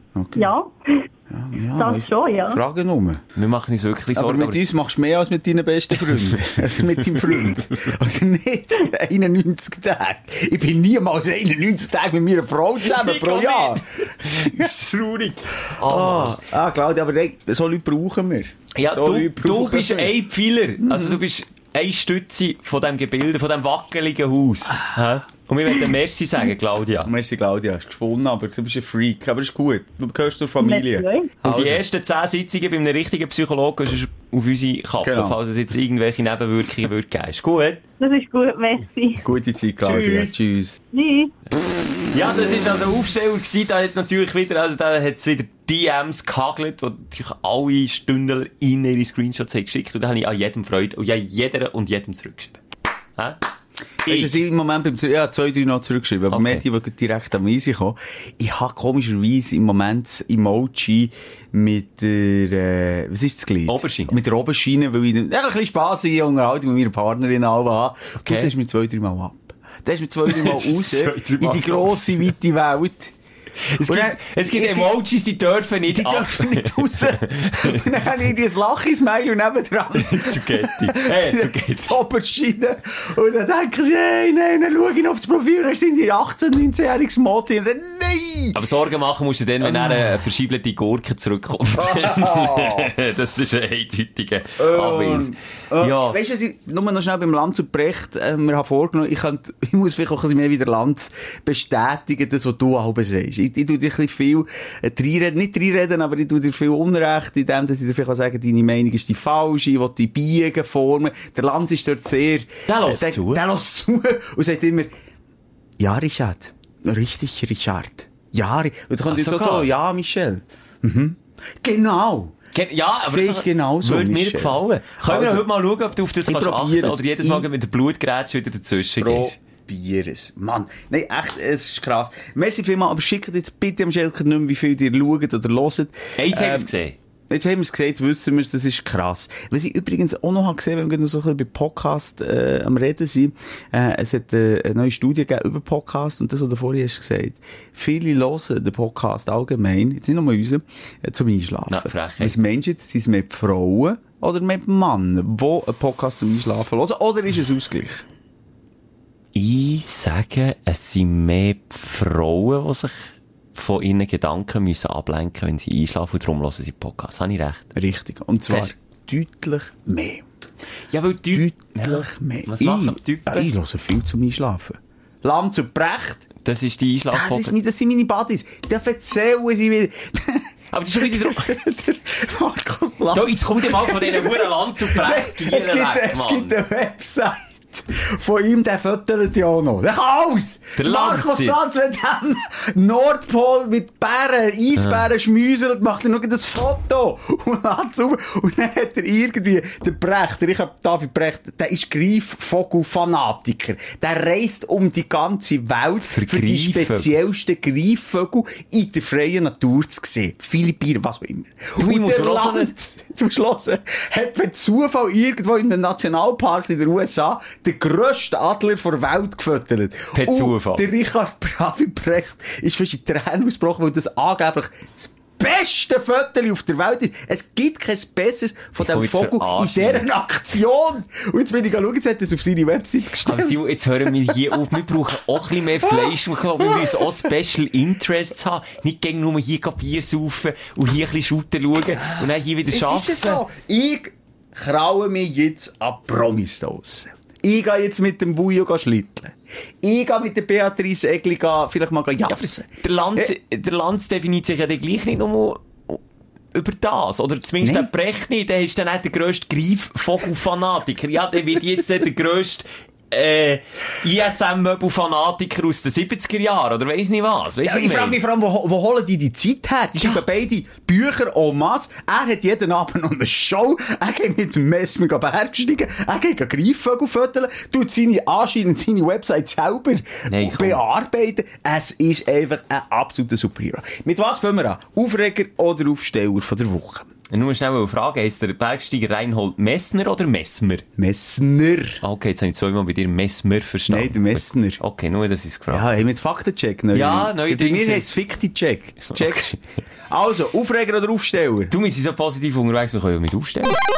Okay. Ja. Ja, Das ich- schon, ja. Frage nur. Wir machen uns wirklich Aber Sorgen. mit uns machst du mehr als mit deinen besten Freunden. als mit deinem Freund. Oder nicht? 91 Tage. Ich bin niemals 91 Tage mit meiner Frau zusammen Ich pro auch Jahr. nicht. das ist traurig. Ah, ah, Claudia, aber hey, so Leute brauchen wir. Ja, so du, Leute du brauchen bist wir. ein Pfeiler. Also du bist ein Stütze von diesem Gebilde, von diesem wackeligen Haus. Hä? Und wir werden Merci sagen, Claudia. Merci, Claudia. Hast gesponnen, aber du bist ein Freak. Aber ist gut. Du gehörst zur Familie. Merci. Und Also, die ersten 10 Sitzungen bei einem richtigen Psychologen ist auf unsere Kappe, Genau. falls es jetzt irgendwelche Nebenwirkungen würde geben. Ist gut? Das ist gut, merci. gute Zeit, Claudia. Tschüss. Tschüss. Tschüss. Ja, das ist also ein Aufsteller gewesen. Da hat natürlich wieder, also da hat's wieder DMs gehagelt, wo natürlich alle Stündler in ihre Screenshots haben geschickt und da habe ich an jedem Freude und ja, jeder und jedem zurückgeschrieben. Hä? Weisst du, was ich im Moment beim, Zür- ja, zwei, drei noch zurückgeschrieben, aber Okay. mehr die, die gerade direkt am Eisen kommen. Ich habe komischerweise im Moment das Emoji mit der, äh, was ist das Glied? Oberschiene. Mit der Oberschiene, weil ich, ja, ein bisschen Spass in Unterhaltung mit meiner Partnerin auch habe. Okay. Und das ist mir zwei, drei Mal ab. Das ist mir zwei, drei Mal Das ist raus, zwei, drei in Mal die grosse, weite Welt. Es Und gibt, dann- es gibt ich- Emojis, die Ah. dürfen nicht Die ab. dürfen nicht raus. Und dann habe ich irgendwie ein Lachismeil und nebendran. Zucchetti. Hey, Zucchetti. die Oberschiene. Und dann denken sie, hey, nein, dann schaue ich noch auf das Profil, dann sind die 18-, 19-jähriges Modi. Und dann, nein! Aber Sorgen machen musst du dann, wenn er eine verschiebelte Gurke zurückkommt. das ist ein eindeutiger Anweis. eh, Ja. Ähm, äh, Weißt du, was ich, nur noch schnell beim Land zu Brecht, äh, wir haben vorgenommen, ich, könnte, ich muss vielleicht auch ein bisschen mehr wieder Land bestätigen, das, was du auch sagst. Ich, ich tue dir ein bisschen viel äh, reinreden, nicht reinreden, aber ich tue dir viel Unrecht in dem, dass ich dir vielleicht auch sage, deine Meinung ist die falsche, ich will die biegen, formen. Der Land ist dort sehr... Der lässt äh, zu. Der lässt zu und sagt immer, ja, Richard, richtig, Richard. Ja, Ri- und dann kommt Ach, jetzt auch so, sogar. ja, Michel. Mhm. Genau. Gen- Ja, Das sehe ich genauso, Würde mir Michel. gefallen. Können Also- wir heute mal schauen, ob du auf das Ich kannst achten probiere es. oder jedes Ich- Mal mit der Blutgrätsche wieder dazwischen gehst. Probier es. Mann, nein, echt, es ist krass. Merci vielmals, aber schickt jetzt bitte am Schelker nicht mehr, wie viel ihr schaut oder hört. Hey, jetzt haben Ähm, wir es gesehen. Jetzt haben wir es gesehen, jetzt wissen wir es, das ist dus krass. Was ich übrigens auch noch habe gesehen wenn wir gerade noch so ein bisschen bei Podcast äh, am Reden sind, äh, es hat äh, eine neue Studie gegeben über Podcast und das, was du vorhin hast gesagt. Viele hören den eh, Podcast allgemein, jetzt nicht nur unseren, äh, zum Einschlafen. Na, Frechheit. Was meinst du jetzt, sind es mehr die Frauen oder mehr die Männer, die einen Podcast zum Einschlafen hören? Oder ist es Ausgleich? Ich sage, es sind mehr die Frauen, die sich von ihren Gedanken müssen ablenken müssen, wenn sie einschlafen und darum hören sie Podcasts. Habe ich recht? Richtig. Und zwar Siehst deutlich mehr. Ja, weil die... Deutlich mehr. Was ich, machen die Typen? Äh, ich höre viel zum Einschlafen. Lamm zu Brecht. Das ist die Das, ist, Einschlafphobie. mein- das sind meine Buddies. Der erzählen sie mir. Aber das ist schon wieder... der Markus Lamm. Da, jetzt kommt ihr mal von diesen huren Land zu Brecht. es gibt, weg, es Mann. gibt eine Website von ihm, der fötelt ja auch noch. Der kann alles! Der Markus Lanzi. Lanz, wenn der am Nordpol mit Bären, Eisbären schmüselt, macht er noch ein Foto und lädt es auf. Und dann hat er irgendwie, der Brecht, der ich habe David Brecht, der ist Greifvogel-Fanatiker. Der reist um die ganze Welt für, die Greifvögel. speziellsten Greifvögel in der freien Natur zu sehen. Philippinen, was auch immer. ich muss der mir auch so eine- zum Schluss äh, hat per Zufall irgendwo in einem Nationalpark in den USA den grössten Adler der Welt gefüttert. Per Und Zufall. Der Richard Bravi Brecht ist fast in Tränen ausgebrochen, weil das angeblich das beste Viertel auf der Welt ist. Es gibt kein besseres von komm diesem jetzt Vogel in verarschen. dieser Aktion. Und jetzt bin ich schauen, jetzt hat er es auf seine Website Aber gestellt. Simon, jetzt hören wir hier auf. Wir brauchen auch ein bisschen mehr Fleisch. Ich glaube, wir müssen auch Special Interests haben. Nicht gegen nur hier Bier saufen und hier ein bisschen Shooter schauen und dann hier wieder Es schaffen. ist ja so. Ich kraue mich jetzt an Promis aus. Ich gehe jetzt mit dem Vujo gehen schlitteln. Ich gehe mit der Beatrice Egli gehen, vielleicht mal gehen jassen. Der Lanz, Hey. der Lanz definiert sich ja dann gleich nicht nur über das. Oder zumindest Nein. der Brecht nicht. Der ist dann auch der grösste Greifvogel-Fanatiker. Ja, der wird jetzt dann der grösste äh, ISM-Möbel-Fanatiker aus den 70er Jahren. Oder weiss nicht was. Weißt Ja, du, ich frage mich vor allem, wo, wo holen die die Zeit her? Die schreiben beide Bücher en masse. Er hat jeden Abend noch eine Show. Er geht mit dem Messmer bergsteigen. Er geht Greifvögel föteln. Tut seine anscheinend seine Website selber Nein, komm. bearbeiten. Es ist einfach ein absoluter Superhero. Mit was fangen wir an? Aufreger oder Aufsteller von der Woche? Äh, Nur schnell eine Frage. Heißt der Bergsteiger Reinhold Messner oder Messmer? Messner. Ah, Okay, jetzt habe ich zweimal bei dir Messmer verstanden. Nein, der Messner. Okay, nur, dass ich es Ja, gefragt habe. haben wir jetzt Faktencheck neu? Ja, neue Bei mir Dinge heisst es Fikti-Check. Check. Okay. Also, Aufreger oder Aufsteller? Du, wir sind so positiv unterwegs, wir können ja mit aufstellen.